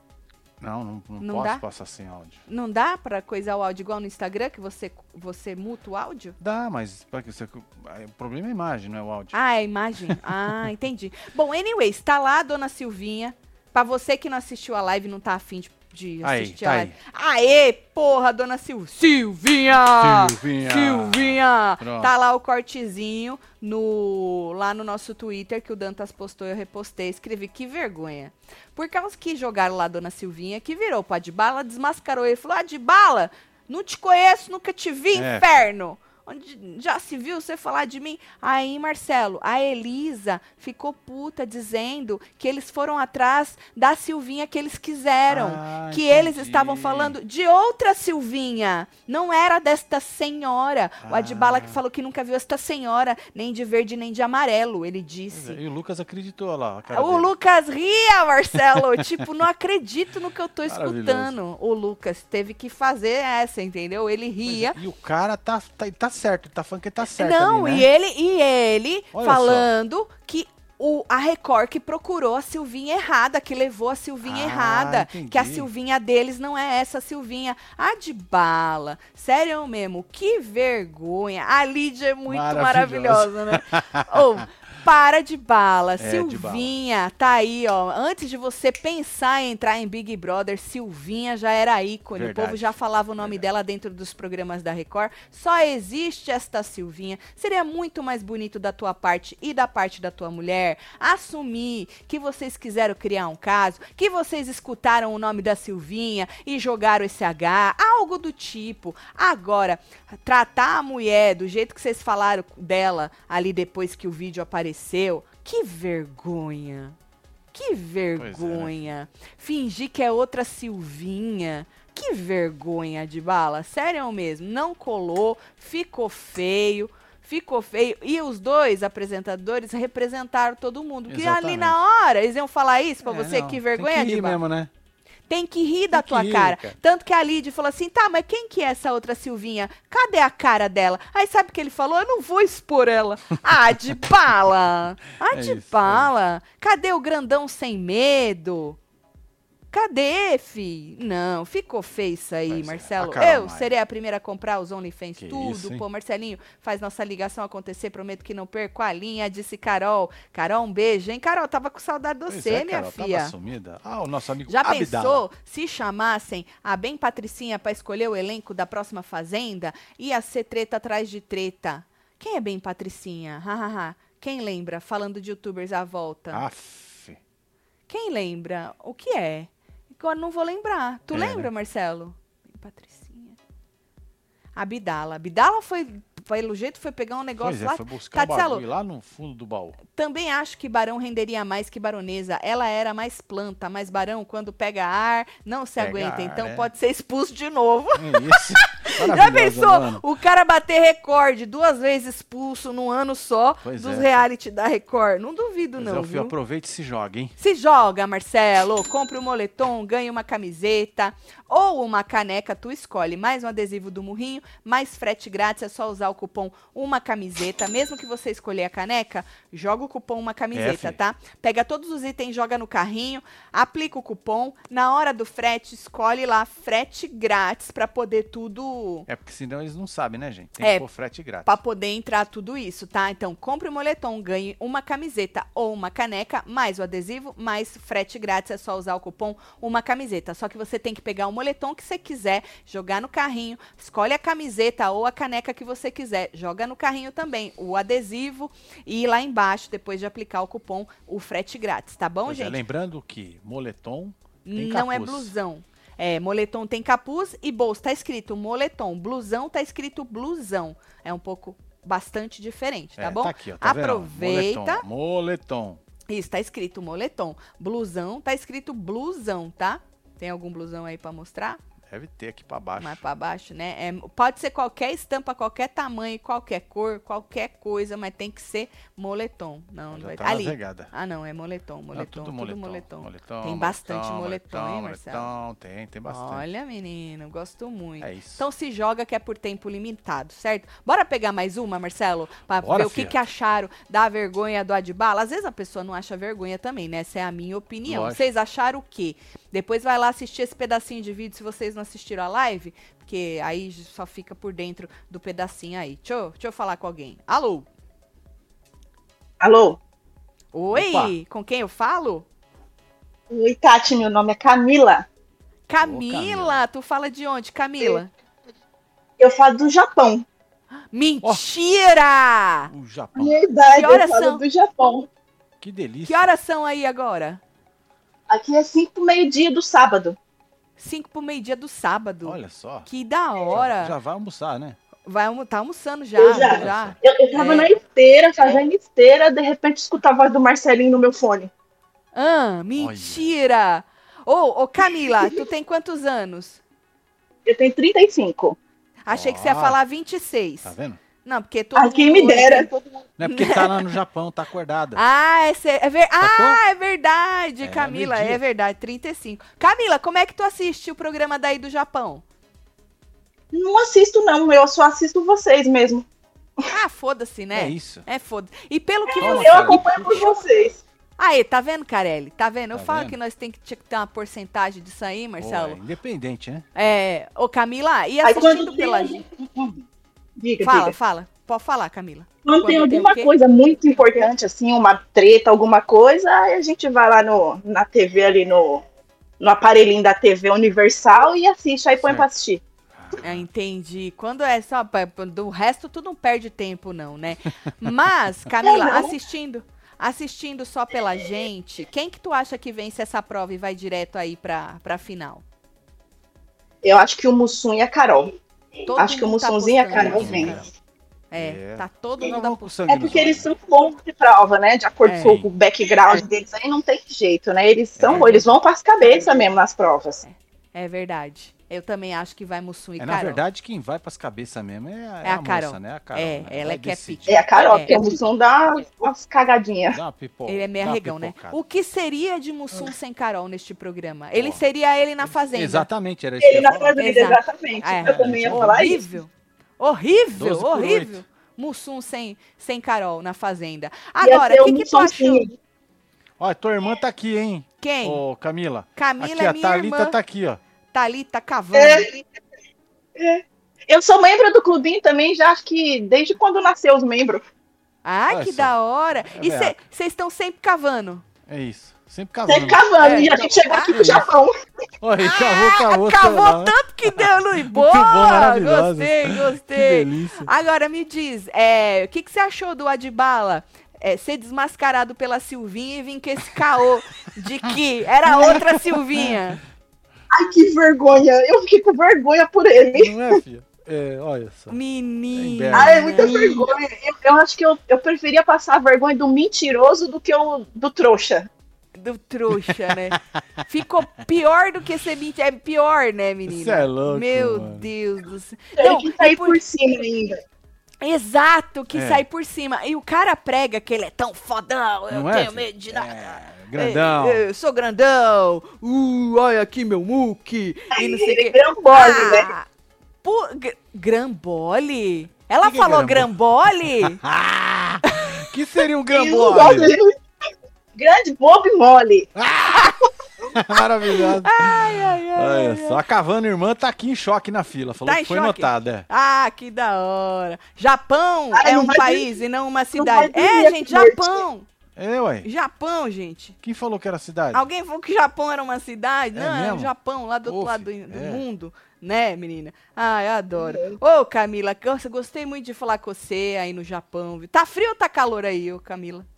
Não, não, não Não posso dá? passar sem áudio. Não dá pra coisar o áudio igual no Instagram, que você, você muta o áudio? Dá, mas pra que você... o problema é a imagem, não é o áudio. Ah, é a imagem? Ah, entendi. Bom, anyways, tá lá a dona Silvinha. Pra você que não assistiu a live e não tá afim de, de Aí, assistir tá a live. Aê, porra, dona Sil... Silvinha! Silvinha! Silvinha! Pronto. Tá lá o cortezinho no lá no nosso Twitter que o Dantas postou, eu repostei, escrevi que vergonha. Por causa que jogaram lá a dona Silvinha, que virou pra Adbala, desmascarou ele e falou: "Adbala, não te conheço, nunca te vi, É. inferno. Onde já se viu você falar de mim? Aí, Marcelo, a Elisa ficou puta dizendo que eles foram atrás da Silvinha que eles quiseram Ah, que entendi. eles estavam falando de outra Silvinha, não era desta senhora. O Ah. Adbala que falou que nunca viu esta senhora, nem de verde nem de amarelo, ele Pois disse. é, E o Lucas acreditou olha lá. a cara O dele. Lucas ria, Marcelo. tipo, não acredito no que eu tô Maravilhoso. escutando. O Lucas teve que fazer essa, entendeu? Ele Pois é, ria. E o cara tá, tá, tá certo, tá falando que ele tá certo. não, ali, né? e ele, e ele Olha falando que o, a Record que procurou a Silvinha errada, que levou a Silvinha Ah, errada. entendi. Que a Silvinha deles não é essa Silvinha. A de bala. Sério mesmo, que vergonha. A Lídia é muito Maravilhosa. É, maravilhosa, né? Ô, para de bala. de bala. Silvinha, tá aí, ó. Antes de você pensar em entrar em Big Brother, Silvinha já era ícone. O Verdade. povo já falava o nome Verdade. dela dentro dos programas da Record. Só existe esta Silvinha. Seria muito mais bonito da tua parte e da parte da tua mulher assumir que vocês quiseram criar um caso, que vocês escutaram o nome da Silvinha e jogaram esse H, algo do tipo. Agora, tratar a mulher do jeito que vocês falaram dela ali depois que o vídeo apareceu, que vergonha. Que vergonha. Fingir que é outra Silvinha. Que Que vergonha de bala, sério mesmo. Não colou, ficou feio. Ficou feio. E os dois apresentadores representaram todo mundo. Porque ali Exatamente. na hora eles iam falar isso pra É, você. não, Que vergonha tem que de rir bala. mesmo, né? Tem que rir da Tem que tua rir, cara. cara. Tanto que a Lid falou assim: tá, mas quem que é essa outra Silvinha? Cadê a cara dela? Aí sabe o que ele falou? Eu não vou expor ela. Ah, de bala! Ah, É de isso, é bala! Cadê o grandão sem medo? Cadê, fi? Não, ficou feio isso aí, Pois é, Marcelo. a Carol Eu Maia. serei a primeira a comprar os OnlyFans Que tudo. isso, hein? Pô, Marcelinho, faz nossa ligação acontecer. Prometo que não perco a linha, disse Carol. Carol, um beijo, hein? Carol, tava com saudade de Pois você, é, minha Carol, filha. Tava sumida. Ah, o nosso amigo Já Abdala. pensou se chamassem a Bem Patricinha pra escolher o elenco da próxima Fazenda? Ia ser treta atrás de treta. Quem é Bem Patricinha? Ha, ha, ha. Quem lembra? Falando de youtubers à Ah. volta. Aff. Quem lembra? O que é? Agora não vou lembrar. Tu É, lembra, né? Marcelo? Bem Patricinha. A Bidala. A Bidala foi, pelo jeito, foi pegar um negócio Pois é, lá. tá foi buscar um Tatielo. bagulho lá no fundo do baú. Também acho que Barão renderia mais que Baronesa. Ela era mais planta, mas Barão, quando pega ar, não se Pega aguenta. ar, então é. pode ser expulso de novo. É Já isso. Maravilhosa, pensou? mano. O cara bater recorde duas vezes expulso num ano só Pois dos é. reality da Record. Não duvido, Pois é, não. o Fio, viu? aproveita e se joga, hein? Se joga, Marcelo. Compre um moletom, ganhe uma camiseta ou uma caneca. Tu escolhe mais um adesivo do Murrinho, mais frete grátis. É só usar o cupom Uma Camiseta. Mesmo que você escolher a caneca, joga o cupom Uma Camiseta, fi. tá? Pega todos os itens, joga no carrinho, aplica o cupom. Na hora do frete, escolhe lá frete grátis pra poder tudo É porque senão eles não sabem, né, gente? Tem É. que pôr frete grátis. Pra poder entrar tudo isso, tá? Então, compre o moletom, ganhe uma camiseta ou uma caneca, mais o adesivo, mais frete grátis. É só usar o cupom Uma Camiseta. Só que você tem que pegar o moletom que você quiser, jogar no carrinho, escolhe a camiseta ou a caneca que você quiser, joga no carrinho também, o adesivo e lá embaixo, depois de aplicar o cupom, o frete grátis, tá bom, Pois é, gente? lembrando que moletom tem Não é capuz. blusão. É, moletom tem capuz e bolsa tá escrito moletom. Blusão tá escrito blusão. É um pouco bastante diferente, tá é, bom? Tá aqui, ó, tá vendo? Aproveita. Moletom. moletom. Isso, tá escrito moletom. Blusão tá escrito blusão, tá? Tem algum blusão aí pra mostrar? Deve ter aqui pra baixo. Mais pra baixo, né? É, pode ser qualquer estampa, qualquer tamanho, qualquer cor, qualquer coisa, mas tem que ser moletom. Não, não Já vai tá Ali. nasregada. Ah, não, é moletom, moletom, Não, Tá tudo moletom. moletom, Tem bastante moletom, moletom, hein, moletom, tem, tem bastante. Olha, menino, gosto muito. é isso. Então se joga que é por tempo limitado, certo? Bora pegar mais uma, Marcelo, pra Bora, ver o que, fia. que acharam da vergonha do Adbala. Às vezes a pessoa não acha vergonha também, né? Essa é a minha opinião. Lógico. Vocês acharam o quê? Depois vai lá assistir esse pedacinho de vídeo se vocês não assistiram a live, porque aí só fica por dentro do pedacinho aí. Deixa eu, deixa eu falar com alguém. Alô? Alô? Oi? Opa. Com quem eu falo? Oi, Tati, meu nome é Camila. Camila, Camila. tu fala de onde, Camila? Eu falo do Japão. Mentira! O Japão. Verdade, Que horas eu falo são? do Japão. Que delícia. Que horas são aí agora? Aqui é 5 meio-dia do sábado. 5 pro meio-dia do sábado. Olha só. Que da Já, hora. já vai almoçar, né? Vai almo tá almoçando já, Eu já. já. Eu, eu tava É. na esteira, fazendo esteira, de repente escutar a voz do Marcelinho no meu fone. Ah, mentira. Ô, ô Camila, tu tem quantos anos? Eu tenho 35. Achei que você ia Ó. falar 26. Ah. Tá vendo? Não, porque todo Ah, quem me mundo hoje dera. tem- Não é porque tá lá no Japão, tá acordada. Tá Ah, é, cê- é ver- ah, é verdade, É, Camila, meio-dia. é verdade, 35. Camila, como é que tu assiste o programa daí do Japão? Não assisto, não. Eu só assisto vocês mesmo. Ah, foda-se, é né? isso. É, foda. E pelo que Toma, você Eu cara. acompanho por vocês. Aí, tá vendo, Carelli? Tá vendo? Eu Tá falo vendo? que nós tem que, tinha que ter uma porcentagem disso aí, Marcelo. Pô, é independente, né? É, ô Camila, e Aí assistindo quando tem né? pela algum- gente. Diga, Fala, diga. fala. Pode falar, Camila. Quando, quando tem tem alguma o quê? coisa muito importante, assim, uma treta, alguma coisa, aí a gente vai lá no, na TV, ali no, no aparelhinho da TV Universal e assiste, aí põe Certo. pra assistir. Ah. É, entendi. Quando é só. pa- pa- Do resto, tu não perde tempo, não, né? Mas, Camila, Não. assistindo. Assistindo só pela gente, quem que tu acha que vence essa prova e vai direto aí pra, pra final? Eu acho que o Mussum e a Carol. Todo acho que o mundo tá Mussunzinho e a apostando Carol nisso, vem. Carol. É, É. tá todo Não mundo vão com apostando. sangue É nos porque olhos, eles né? são bons de prova, né? De acordo É. com o background deles aí, não tem jeito, né? Eles são, É. eles vão para as cabeças mesmo nas provas. É verdade. Eu também acho que vai Mussum e É, na Carol. verdade, quem vai pras cabeças mesmo é, a- é É a a, Carol. moça, né? A Carol. É, né? ela é que é decide. pique. É a Carol, É. porque a Mussum dá umas cagadinhas. Dá uma pipo- Ele é meio dá uma arregão, né? pipocada. O que seria de Ah. Mussum sem Carol neste programa? Ele Porra. seria ele na fazenda. é Exatamente, era isso que Ele eu ia na falar. fazenda, Exato. exatamente. É. Eu também ia falar isso. horrível. Horrível, 12 por horrível. oito. Mussum sem, sem Carol na fazenda. Ia Agora, ser o que, um que tu achou? sonsinho. Olha, tua irmã tá aqui, hein? Quem? Ô, Camila. Camila é aqui, a minha Thalita irmã. tá aqui, ó. Thalita Cavani. É. É. Eu sou membro do clubinho também, já acho que desde quando nasceu os membros. Ai, Olha que só. da hora. e É, vocês estão sempre cavando. É isso. Sempre casando. Sempre cavando, É. e a gente chegou aqui Ah, pro Japão. Olha, Ah, cavou, cavou. Cavou tá lá. tanto que deu, Luiz. bom, Boa! maravilhosa. Gostei, Que gostei. delícia. Agora me diz, é, o que, que você achou do Adibala é, ser desmascarado pela Silvinha e vir com esse caô de que era outra Silvinha? Ai, que vergonha. Eu fiquei com vergonha por ele. Não é, filha? É, olha só. Menina. Embera. Ah, é muita vergonha. Eu, eu acho que eu, eu preferia passar a vergonha do mentiroso do que o do trouxa. Do trouxa, né? Ficou pior do que ser mentira. É pior, né, menina? Você é louco, Meu mano. Deus do céu. Tem Não, que sair e por- por... cima ainda. Exato, que É. sai por cima. E o cara prega que ele é tão fodão, eu Não é, tenho filha? medo de nada. É, grandão. Eu, eu sou grandão. Uh, olha aqui meu muque. E não sei o Ele quê. vira um bode, né? Ah, pu- gr- Grambole? Ela Que que é falou grambole? Ah! que seria um E o bode, gambole? ele- Grande bobo e mole. Maravilhoso. Ai, ai, ai. Olha só, a Cavana Irmã tá aqui em choque na fila. Falou Tá em que foi choque? notada. é. Ah, que da hora. Japão Ai, é não um vai país e não uma cidade. vai é, dormir gente, essa noite. Japão. É, ué. Japão, gente. Quem falou que era cidade? Alguém falou que Japão era uma cidade? É não, é o mesmo? Japão, lá do outro Ô, lado do, filho, do é. mundo. Né, menina? Ai, eu adoro. É. Ô, Camila, nossa, gostei muito de falar com você aí no Japão. viu? Tá frio ou tá calor aí, ô, Camila?